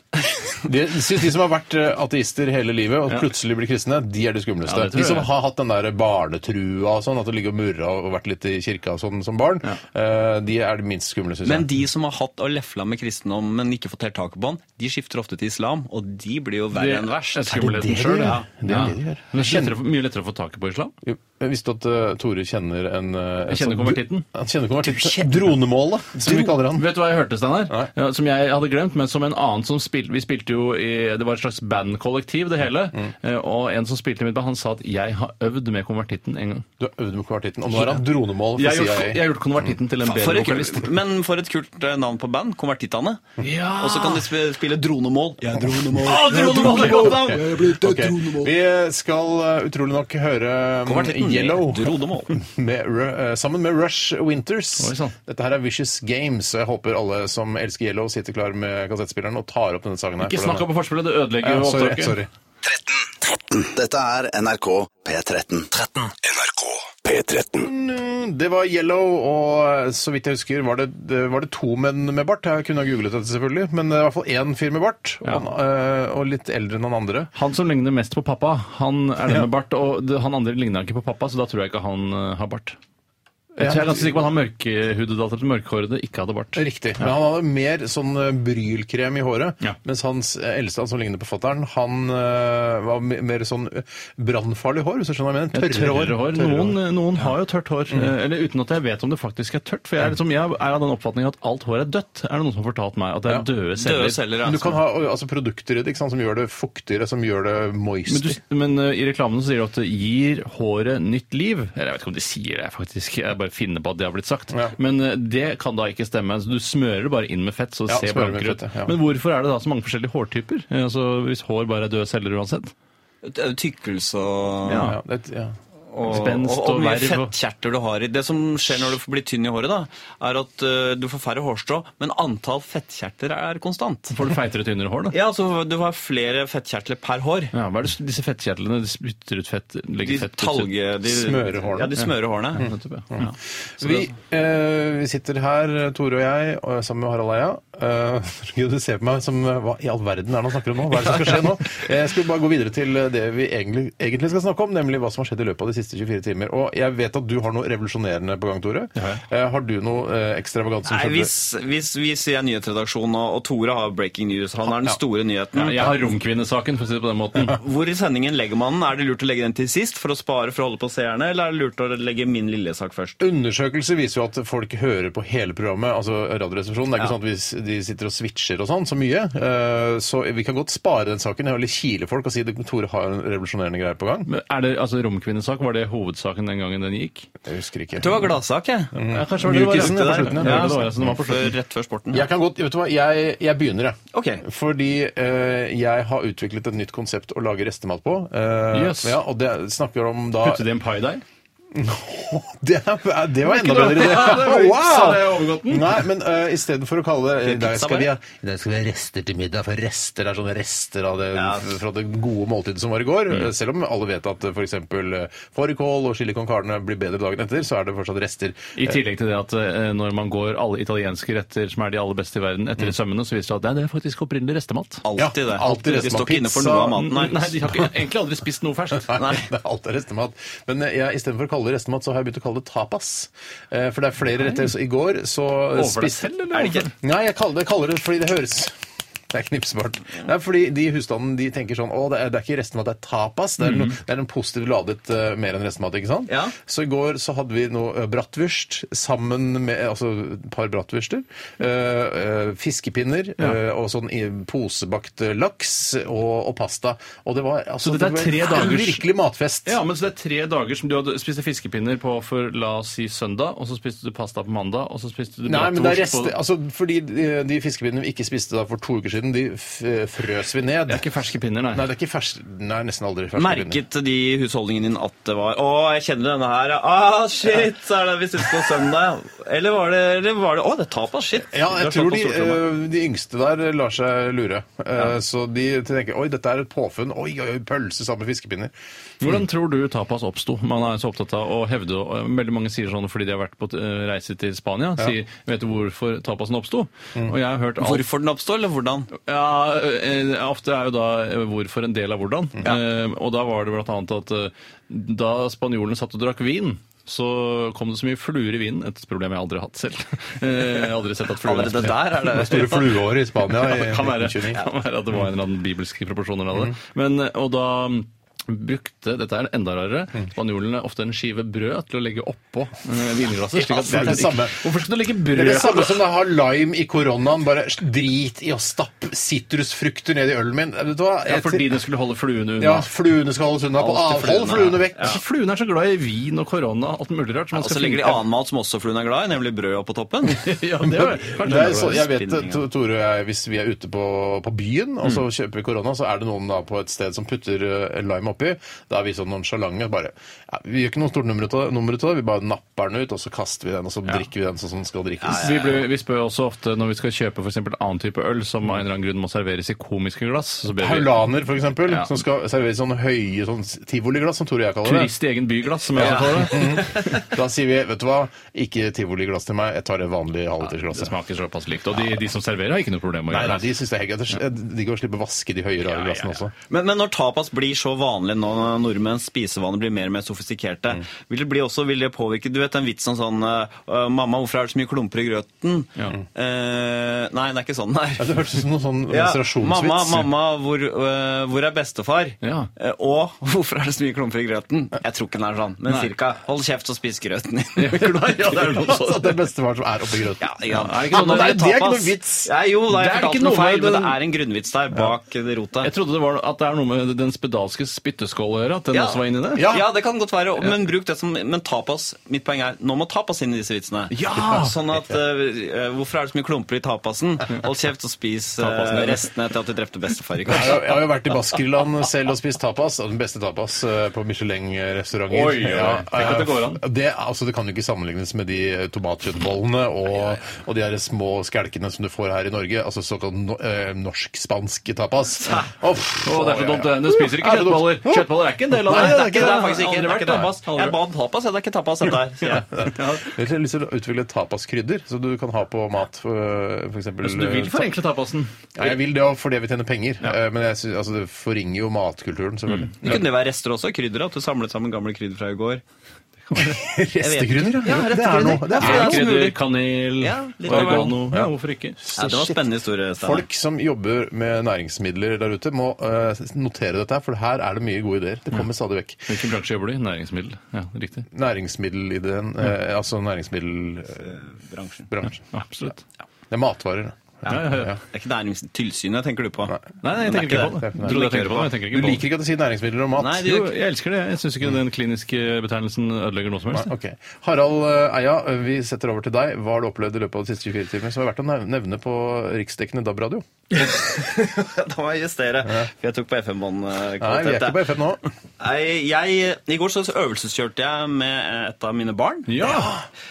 De, synes de som har vært eh, ateister hele livet og plutselig blir kristne, de er de Ja, skumleste. det tror de som jeg. har hatt den der barnetrua og sånn, at det ligger og murra og vært litt i kirka og sånn som barn, eh, de er de minst skumle, syns jeg. Men de som har hatt og lefla med kristendom, men ikke fått helt tak på den, de skifter ofte til islam, og de blir jo verre enn verst. er skummelheten det de sjøl, gjør? ja. Det er det de gjør. Men det er lettere, mye lettere å få taket på islam. Jo, Jeg visste at eh, Tore kjenner en eh, Jeg kjenner sånn- konvertitten. Han kjenner konvertitten. Dronemålet, som vi kaller han. Vet du hva jeg hørte, Nei. Steinar? Ja, som jeg hadde glemt, men som en annen som spilte Vi spilte jo i Det var et slags bandkollektiv, det hele. Eh, Og en som spilte i mitt band, han sa at 'jeg har øvd med konvertitten en gang'. Du har øvd med konvertitten, og nå er han dronemål for Jeg har gjort, jeg CIA. har gjort konvertitten til en For bedre et vokalist. kult, men for et kult eh, navn på band. Konvertittene. Ja. Og så kan de sp- spille dronemål. Ja, dronemål. Ok, Vi skal eh, utrolig nok høre mm, Konvertitten. Yellow Dronemål. med, Ru- eh, sammen med Rush Winters. Oi, sånn. sann. Dette her er Vicious Games, og jeg håper alle som elsker Yellow, sitter klar med kassettspilleren og tar opp denne sangen her. Ikke for den snakk er- om forspillet, det ødelegger ja, jo sorry, opptaket. sorry. Dette er NRK P13. NRK. P13. Det var Yellow, og så vidt jeg husker var det, det- var det to menn med bart. Jeg kunne ha googlet dette selvfølgelig, men det er i hvert fall én fyr med bart, og, han, eh, og litt eldre enn han andre. Han som ligner mest på pappa, han er det med bart. Og det- han andre ligner ikke på pappa, så da tror jeg ikke han eh, har bart. Jeg tror jeg er ganske sikker på at han mørkhudet, altså mørkhårede, ikke hadde bart. Riktig. Men han hadde mer sånn eh, brylkrem i håret, Ja. mens hans eh, eldste, han som ligner på fattern, han eh, var me- mer sånn eh, brannfarlig hår, hvis du skjønner hva jeg mener. Tørre hår. Tørre hår. Noen, noen har jo tørt hår, eh, eller uten at jeg vet om det faktisk er tørt. For jeg er, liksom, jeg er av den oppfatningen at alt hår er dødt, er det noen som har fortalt meg. At det er døde celler. Døde celler, ja. Men du kan ha altså, produkter i det ikke sant, som gjør det fuktigere, som gjør det Men, moisty. du, men eh, i reklamene så sier de at det gir håret nytt liv. Eller jeg vet ikke om de sier det, faktisk. Jeg bare finner på at det har blitt sagt. Ja. Men eh, det kan da ikke stemme. Så du smører det bare inn med fett, så det Ja, ser smører med blankere ut. fett, ja. Men hvorfor er det da så mange forskjellige hårtyper? Eh, Altså, hvis hår bare er døde celler uansett? eh, Tykkelse og Ja. Ja, det, ja. og, Spenst og, og og mye verv og- fettkjertler du har i. Det som skjer når du blir tynn i håret, da, er at eh, du får færre hårstrå, men antall fettkjertler er konstant. Får du feitere, tynnere hår, da? Ja, altså du har flere fettkjertler per hår. Ja, hva er det s- disse fettkjertlene de spytter ut fett? De Legger fett ut- talge... De, Smører hårene. Ja, de smører Mm. hårene. Nettopp, ja. Ja. Vi, eh, vi sitter her, Tore og jeg, og sammen med Harald Eia. Eh, Gud, du ser på meg som eh, Hva i all verden er det han snakker om nå? Hva er det som skal skje nå? Jeg skulle bare gå videre til eh, det vi egentlig, egentlig skal snakke om, nemlig hva som har skjedd i løpet av de siste 24 timer. Og jeg vet at du har noe revolusjonerende på gang, Tore. Eh, har du noe eh, ekstravagant som Nei, skjedde? hvis, hvis, hvis jeg er nyhetsredaksjonen, og, og Tore har breaking news, han er den store nyheten. Jeg har romkvinnesaken, for å si det på den måten. Hvor i sendingen legger man den? Er det lurt å legge den til sist for å spare for å holde på seerne, eller er det lurt å legge min lille sak først? Undersøkelser viser jo at folk hører på hele programmet, altså Radioresepsjonen. Det er ikke sånn at vi s- de sitter og switcher og sånn så mye. Eh, Så vi kan godt spare den saken. Eller kile folk og si at Tore har en revolusjonerende greie på gang. Men er det, altså Romkvinnesak, var det hovedsaken den gangen den gikk? Jeg husker ikke. Det var gladsak, jeg. Mm. Ja, kanskje var det det var- det var på slutten, ja. Ja, det var, altså, den var på slutten. Før- Rett før sporten. Jeg kan godt, vet du hva, jeg, jeg begynner, jeg. Ok. Fordi eh, jeg har utviklet et nytt konsept å lage restemat på. Eh, Yes. ja, og det snakker om da Putte det i en paideig? Det, er- det var enda bedre idé! Ja, det var ikke så det jeg overgått den. Nei, men uh, istedenfor å kalle det I dag pizza skal, vi bare? ha, i dag skal vi ha rester til middag, for rester er sånne rester av det, Ja. fra det gode måltidet som var i går. Eh, Selv om alle vet at f.eks. fårikål og chili con carne blir bedre dagen etter, så er det fortsatt rester. I tillegg til det at eh, når man går alle italienske retter som er de aller beste i verden, Mm. etter i sømmene, så viser det at nei, det er faktisk opprinnelig restemat. Alltid Ja, det. alltid de resten av står ikke inne for pizza. noe av maten. Nei, Nei. de har ikke, egentlig aldri spist noe ferskt. Nei, det er alt er restemat. Men eh, jeg, istedenfor å kalle det restemat, så har jeg begynt å kalle det tapas. Eh, For det er flere retter. Så I går så eh, Overfor deg selv, eller? Er det ikke? Nei, jeg kaller det, kaller det fordi det høres det er knipsbart. Det er fordi de husstandene de tenker sånn Å, det er, det er ikke restemat, det er tapas. Det er, Mhm. no, det er en positiv ladet eh, mer enn restemat, ikke sant? Ja. Så i går så hadde vi noe eh, bratwurst sammen med Altså et par bratwurster. eh, eh, fiskepinner eh, og sånn i- posebakt eh, laks og, og pasta. Og det var altså, Så dette er var tre en dagers- Virkelig matfest. Ja, men så det er tre dager som du hadde spiste fiskepinner på for la oss si søndag, og så spiste du pasta på mandag, og så spiste du Nei, men det er bratwurst rester, på altså, fordi de- de fiskepinnene vi ikke spiste da for to uker siden, de f- frøs vi ned. Det er ikke ferske pinner, nei. Nei, det er ikke fersk, nei, nesten aldri ferske pinner. Merket de i husholdningen din at det var Å, jeg kjenner denne her. ja. Ah, shit! Så er det vi sitter på søndag. ja. Eller var det, eller var det Å, det er tapas. Shit. Ja, Vi har jeg slått tror på de, stortromma. eh, de yngste der lar seg lure. Eh, Så de tenker oi, dette er et påfunn. Oi, oi, oi, pølse sammen med fiskepinner. Hvordan tror du tapas oppsto? Man er så opptatt av å hevde og Veldig mange sier sånn fordi de har vært på eh, reise til Spania. Sier, vet du hvorfor tapasen oppsto? Mm. Og jeg har hørt alt Hvorfor den oppstår, eller hvordan? Ja, eh, ofte er jo da eh, hvorfor en del av hvordan. Mm. Eh, og da var det blant annet at eh, da spanjolene satt og drakk vin, så kom det så mye fluer i vinen. Et problem jeg aldri har hatt selv. Eh, jeg har aldri sett at fluer Allerede der er Det store flueåret i Spania i Mm. kan være, 1929. kan være at det var en eller annen bibelske proporsjoner av det. Men, eh, og da brukte dette er enda rarere, spanjolene ofte en skive brød til å legge oppå eh, vinglasset. slik Mm. Ja, at det er det ikke- samme. Hvorfor skal du legge Det er det brød samme som å ha lime i koronaen. Bare drit i å stappe sitrusfrukter ned i ølen min. Vet du hva? ja, Jeg- fordi den skulle holde fluene unna. ja, fluene skal holdes unna. På Alltid avhold fluene, fluene vekk. Altså, Fluene er så glad i vin og korona alt mulig rart. som man Og så skal legger de finne- annen mat som også fluen er glad i, nemlig brød på toppen. ja, det er, kanskje Det er så, jeg vet spinning, ja. T- Tore og jeg, Hvis vi er ute på, på byen og så kjøper vi korona, så er det noen da på et sted som putter eh, lime oppi. Da er vi sånn nonsjalante. Bare, ja, vi gjør ikke noe stort nummer ut av nummer ut av det. Vi bare napper den ut, og så kaster vi den, og så drikker vi den sånn som den skal drikkes. Vi, blir, vi spør også ofte når vi skal kjøpe for eksempel annen type øl som av en eller annen grunn må serveres i komiske glass. Så ber vi Paulaner, for eksempel, Ja. som skal serveres i sånne høye sånn tivoliglass, som Tore og jeg kaller det. Mm. turist i egen byglass, som jeg også kaller det. Da sier vi vet du hva, ikke tivoliglass til meg, jeg tar det vanlige Det halvlitersglasset. smaker såpass likt. Og de, de som serverer, har ikke noe problem med å Nei, gjøre nei, de syns det er helt greit. Det er Digg å slippe å vaske de høye, rare Ja, ja, glassene ja. også. Men, men når tapas blir så vanlig nå, når nordmenns spisevaner blir mer og mer sofistikerte, vil det bli også, vil det påvirke Du vet den vitsen om sånn eh, 'Mamma, hvorfor er det så mye klumper i grøten?' Ja. Eh, nei, det er ikke sånn det Ja, er. Det hørtes ut som noen sånn Ja, menstruasjonsvits. mamma, mamma, hvor, eh, hvor er bestefar? Ja. Eh, og hvorfor er det så mye klumper i grøten? Jeg tror ikke den er sånn, men Nei. cirka. Hold kjeft og spis grøten din. Ja, det er noe Altså, sånt. det er bestefar som er oppi grøten. Ja, ja. Er det ikke noe- men Nei, det er ikke tapas. noe vits. Nei, jo, da har Det jeg er ikke fortalt noe noe feil, med men det den- er en grunnvits der bak det rotet. Jeg trodde det var at det er noe med den spedalske spytteskåla å gjøre. At den Ja. også var inni der. Ja. Ja. det kan godt være, men bruk det som Men tapas, mitt poeng er, nå må tapas inn i disse vitsene. Ja! Sånn at eh, Hvorfor er det så mye klumper i tapasen? Hold kjeft og spis eh, Tapasen, ja. restene etter at du drepte bestefar i Jeg går. har, jeg har jo vært i Baskerland selv og spist tapas. og Den beste tapas eh, på Michelin-restauranter. Oi, oi, oi. Tenk at det går an. eh, det- altså, det kan jo ikke sammenlignes med de eh, tomatkjøttbollene og, og de her små skjelkene som du får her i Norge. Altså såkalt no, eh, norsk-spansk tapas. Å, pff, Å, det er så ja, dumt. ja. det. Du spiser ikke Er det dumt? kjøttboller. Kjøttboller er ikke en del av Nei, det. det er ikke Det det. er faktisk ikke, det er ikke tapas. Jeg ba om tapas, ja, det er ikke tapas, dette her. sier jeg. Jeg har lyst til å utvikle tapaskrydder, så du kan ha på mat. eh, F.eks. Så Altså, du vil forenkle tapasen? Ja, jeg vil det også fordi vi tjener penger. Eh, Men jeg synes, altså, det forringer jo matkulturen, selvfølgelig. Mm. Det kunne det være rester også? Krydder? At du samlet sammen gamle krydder fra i går? Restekrydder, Det Ja, er restekrydder. noe. Det er Ja, faktisk Krydder, mulig. kanel, Ja, litt av oregano Ja, hvorfor ikke? Ja, det var en spennende historie. Steinar. Folk som jobber med næringsmidler der ute, må eh, notere dette, her, for her er det mye gode ideer. Det Mm. kommer stadig vekk. Hvilken bransje jobber du i? Næringsmiddel. Ja, riktig. Næringsmiddelideen, Mm. eh, altså næringsmiddelbransjen. Eh, Bransjen. Absolutt. Det er matvarer. da. Ja, ja, ja. Det er ikke næringstilsynet tenker du på? Nei, nei, jeg tenker ikke på det. Nei, nei. Trodde jeg tenkte på det, men jeg tenker Du ikke på det. Mm. liker ikke at jeg sier næringsmidler og mat? Nei, det Jo, jeg elsker det. Jeg syns ikke den kliniske betegnelsen ødelegger noe som helst. Nei, ok. Harald eh, Eia, vi setter over til deg. Hva har du opplevd i løpet av de siste 24 timer som er verdt å nev- nevne på riksdekkende DAB-radio? Da må jeg justere, for jeg tok på FM-bånd. Nei, vi er ikke på FM nå. Nei, jeg, I går så øvelseskjørte jeg med et av mine barn. Ja!